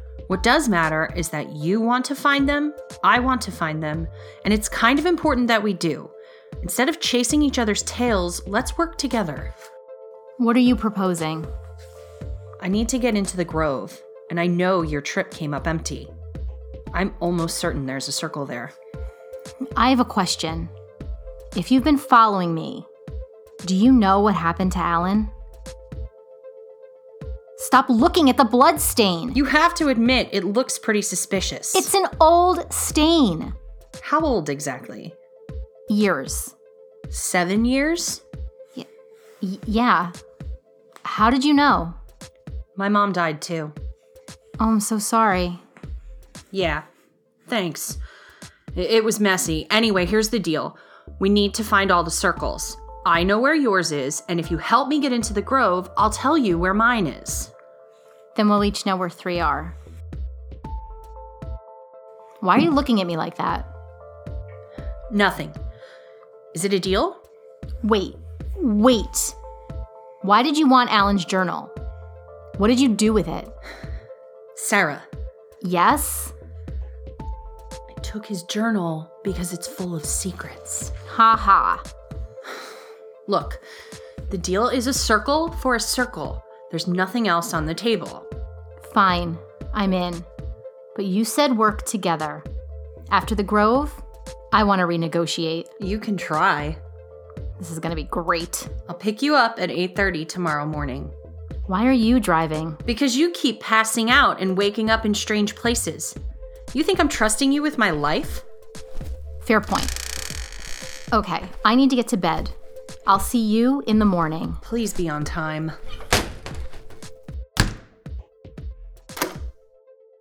What does matter is that you want to find them, I want to find them, and it's kind of important that we do. Instead of chasing each other's tails, let's work together. What are you proposing? I need to get into the grove, and I know your trip came up empty. I'm almost certain there's a circle there. I have a question. If you've been following me, do you know what happened to Alan? Stop looking at the blood stain. You have to admit, it looks pretty suspicious. It's an old stain. how old exactly? Years. Seven years? Y- yeah. How did you know? My mom died too. Oh, I'm so sorry. Yeah. Thanks. I- It was messy. Anyway, here's the deal we need to find all the circles. I know where yours is, and if you help me get into the grove, I'll tell you where mine is. Then we'll each know where three are. Why are you looking at me like that? Nothing. Is it a deal? Wait, Wait. Why did you want Alan's journal? What did you do with it? Sarah, Yes? I took his journal because it's full of secrets. Ha ha. Look, the deal is a circle for a circle. There's nothing else on the table. Fine, I'm in. But you said work together. After the Grove, I want to renegotiate. You can try. This is going to be great. I'll pick you up at 8:30 tomorrow morning Why are you driving? because you keep passing out and waking up in strange places. You think I'm trusting you with my life? Fair point. Okay, I need to get to bed. I'll see you in the morning. Please be on time.